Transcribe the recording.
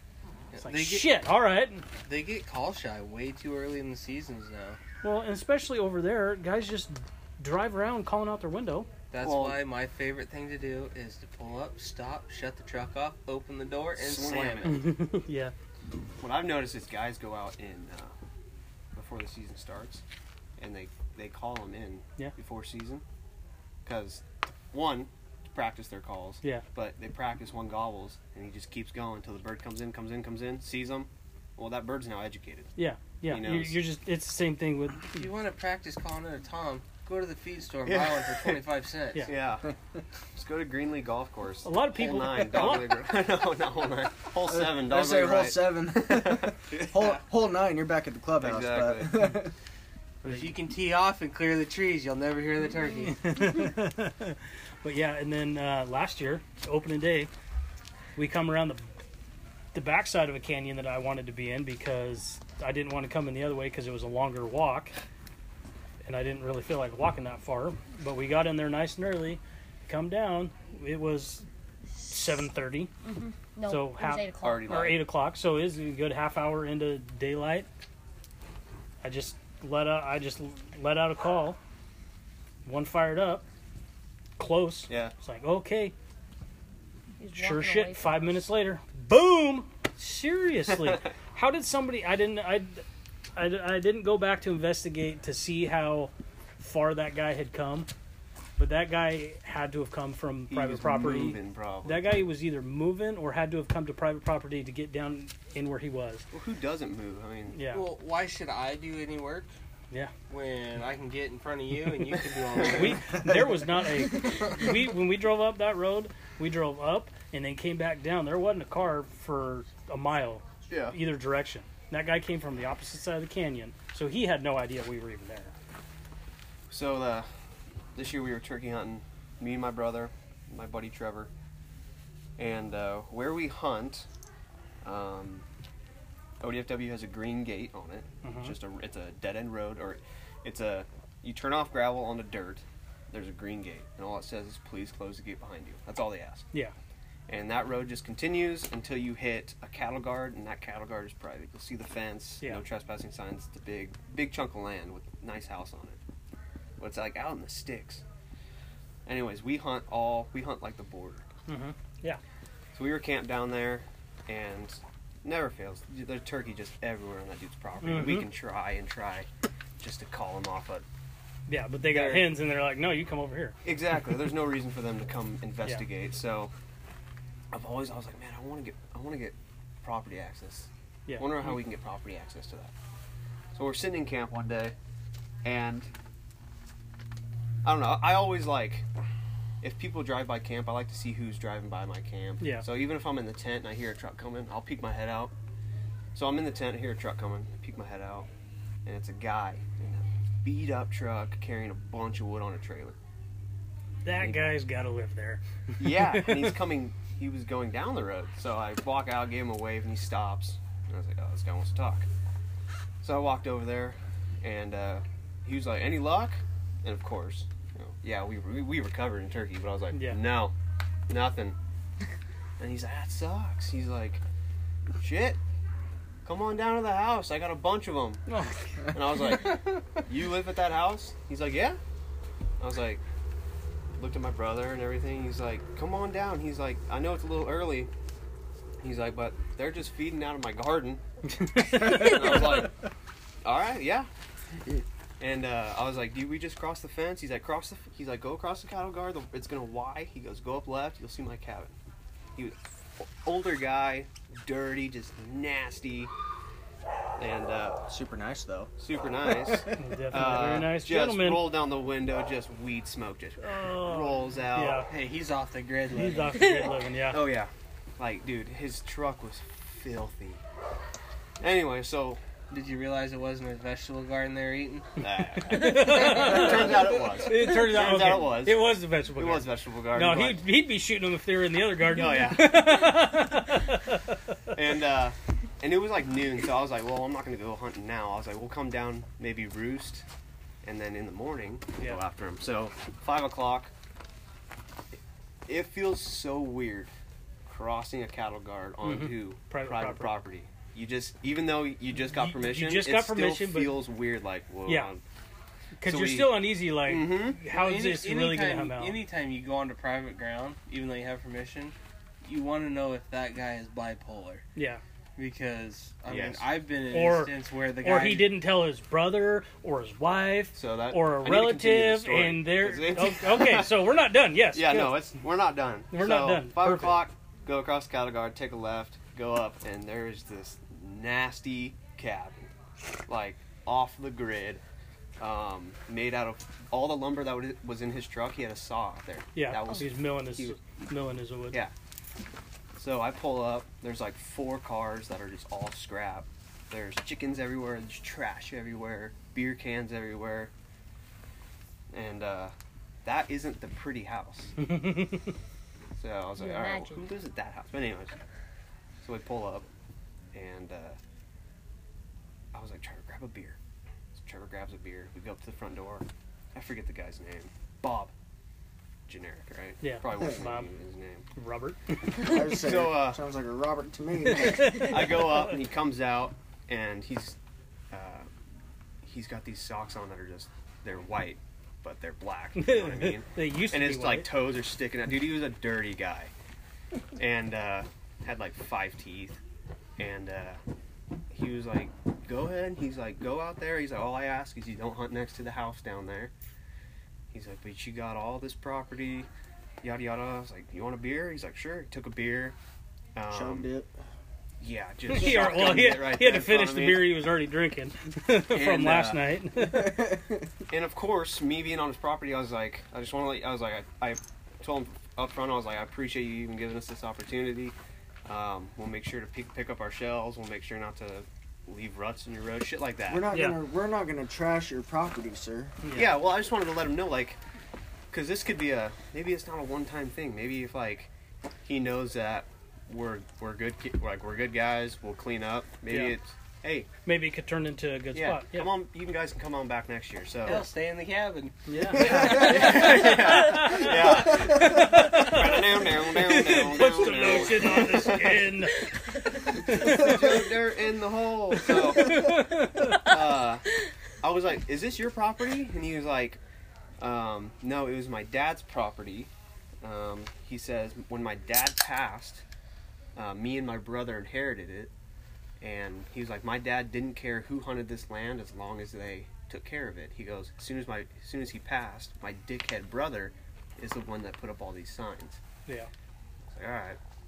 It's like they get shit. All right. they get call shy way too early in the seasons now. Well, and especially over there, guys just drive around calling out their window. That's Well- why my favorite thing to do is to pull up, stop, shut the truck off, open the door, and slam Slam it. it. yeah. What I've noticed is guys go out in uh, before the season starts, and they they call them in Yeah. before season, because one to practice their calls. Yeah. But they practice one gobbles, and he just keeps going until the bird comes in, comes in, comes in, sees him. Well, that bird's now educated. Yeah. He You're, knows. you're just it's the same thing with If you want to practice calling in a tom, go to the feed store and Yeah. buy one for twenty five cents. Yeah. Yeah. just go to Greenlee Golf Course. a lot of people. Hole nine, a, lot, dog leg. no, not hole nine. Hole seven, I dog say leg hole right. seven, hole hole nine. You're back at the clubhouse. But But if you can tee off and clear the trees, you'll never hear the turkey. but yeah, and then uh, last year, opening day, we come around the the backside of a canyon that I wanted to be in because I didn't want to come in the other way because it was a longer walk. and I didn't really feel like walking that far. But we got in there nice and early. Come down. It was seven thirty No, So it was half- eight o'clock. Already or light. eight o'clock, so it is a good half hour into daylight. I just let out. I just let out a call. One fired up, close. Yeah. It's like okay, He was sure walking away shit. from Five us. minutes later, boom. Seriously, how did somebody? I didn't. I, I, I didn't go back to investigate to see how far that guy had come, but that guy had to have come from He private was property. Moving, probably. That guy was either moving or had to have come to private property to get down in where he was. Well, who doesn't move? I mean, Yeah. Well, why should I do any work? Yeah. When I can get in front of you and you can do all the we there was not a we when we drove up that road, we drove up and then came back down. There wasn't a car for a mile yeah. either direction. That guy came from the opposite side of the canyon, so he had no idea we were even there. So uh, this year we were turkey hunting, me and my brother, my buddy Trevor, and uh, where we hunt, um, ODFW has a green gate on it. Mhm. It's just a it's a dead end road, or it's a you turn off gravel onto dirt. There's a green gate, and all it says is please close the gate behind you. That's all they ask. Yeah. And that road just continues until you hit a cattle guard, and that cattle guard is private. You'll see the fence, Yeah. no trespassing signs. It's a big, big chunk of land with a nice house on it. But it's like out in the sticks. Anyways, we hunt all, we hunt like the border. Mhm. Yeah. So we were camped down there, and never fails. There's turkey just everywhere on that dude's property. We Mhm. can try and try just to call him off, but Yeah, but they got There. hens and they're like, "No, you come over here." Exactly. There's no reason for them to come investigate. So I've always I was like, man, I want to get I want to get property access. Yeah. Wonder how we can get property access to that. So we're sitting in camp one day, and I don't know. I always like if people drive by camp, I like to see who's driving by my camp. Yeah. So even if I'm in the tent and I hear a truck coming, I'll peek my head out. So I'm in the tent, I hear a truck coming, I peek my head out, and it's a guy in a beat up truck carrying a bunch of wood on a trailer. That guy's got to live there. Yeah, and he's coming. He was going down the road, so I walk out, give him a wave, and he stops. And I was like, "Oh, this guy wants to talk." So I walked over there, and uh, he was like, "Any luck?" And of course, you know, yeah, we, we we were covered in turkey, but I was like, Yeah. "No, nothing." And he's like, "That sucks." He's like, "Shit, come on down to the house. I got a bunch of them." And I was like, "You live at that house?" He's like, "Yeah." I was like, looked at my brother and everything. He's like, "Come on down." He's like, "I know it's a little early." He's like, "But they're just feeding out of my garden." and I was like, "All right, yeah." And uh, I was like, "Do we just cross the fence?" He's like, "Cross the." f-" He's like, "Go across the cattle guard. It's gonna Y." He goes, "Go up left. You'll see my cabin." He was older guy, dirty, just nasty, and uh, Super nice though. super nice. Definitely Uh, very nice just gentleman. roll down the window, just weed smoke, just Oh, rolls out. yeah. Hey, he's off the grid. He's living. off the grid living, yeah. Oh yeah, like dude, his truck was filthy. Anyway, so Did you realize it wasn't a vegetable garden they're eating? uh, turns out it was. It turns out, Turns okay, out it was. It was the vegetable It garden. was vegetable garden. No, but- he'd, he'd be shooting them if they were in the other garden. Oh yeah. and uh, and it was like noon, so I was like, well, I'm not gonna go hunting now. I was like, we'll come down, maybe roost, and then in the morning we'll go Yeah. after him. So five o'clock. It feels so weird crossing a cattle guard Mm-hmm. onto Private private, property. property. You just, even though you just got You- you permission, just it got still permission, but- feels weird. Like, whoa, Yeah. um, Because So you're we- still uneasy, like, mhm. how Well, is any- this really going to anytime- come out? Anytime you go onto private ground, even though you have permission, you want to know if that guy is bipolar. yeah. Because I Yes. mean, I've been in Or- instances where the guy Or he didn't tell his brother or his wife So that or a I need to continue the relative, story, and they're 'cause it's- O- okay. So we're not done. Yes. Yeah, good. no, it's we're not done. We're not So, done. Five Perfect. o'clock, go across Cattle Guard, take a left, go up, and there is this nasty cabin, like off the grid, um, made out of all the lumber that would- was in his truck. He had a saw out there. yeah. that was he's milling his he- milling his wood. Yeah. so I pull up. There's like four cars that are just all scrap. There's chickens everywhere. There's trash everywhere. Beer cans everywhere. And uh, that isn't the pretty house. so I was like, You all right, imagine. well, who lives at that house? But anyways, so we pull up, and uh, I was like, trying to grab a beer. It's Trevor grabs a beer. We go up to the front door. I forget the guy's name. Bob. Generic, right? Yeah. Probably wasn't Bob. even his name. Robert. I would say, So, uh, sounds like a Robert to me. I go up and he comes out and he's uh, he's got these socks on that are just they're white, but they're black. You know what I mean? they used and to his be like white. toes are sticking out. Dude, he was a dirty guy, and uh, had like five teeth, and uh, he was like, "Go ahead." He's like, "Go out there." He's like, "All I ask is you don't hunt next to the house down there." He's like, "But you got all this property." Yada yada. I was like, "You want a beer?" He's like, "Sure." He took a beer. Um, Chugged it. Yeah, just he, or- well, shotgunned he, it right he had to there in front finish of the me. beer he was already drinking from And, last uh, night. and of course, me being on his property, I was like, I just want to let you, I was like, I, I told him up front, I was like, I appreciate you even giving us this opportunity. Um, we'll make sure to pick, pick up our shells. We'll make sure not to leave ruts in your road, shit like that. We're not Yeah. gonna we're not gonna trash your property, sir. yeah. well, I just wanted to let him know, like, because this could be a, maybe it's not a one time thing. Maybe if, like, he knows that we're, we're good, ki- like, we're good guys, we'll clean up. Maybe Yeah. it's, hey, Maybe it could turn into a good yeah, spot. Yeah. come on, you guys can come on back next year. So, Hell, stay in the cabin. Yeah. yeah. down, down, down, down, Puts the down, down. lotion on the skin. They're in the hole. So, uh, I was like, "Is this your property?" And he was like, um, "No, it was my dad's property." Um, he says, "When my dad passed, uh, me and my brother inherited it." And he was like, "My dad didn't care who hunted this land as long as they took care of it." He goes, "As soon as my, as soon as he passed, my dickhead brother is the one that put up all these signs." Yeah. I was like, all right.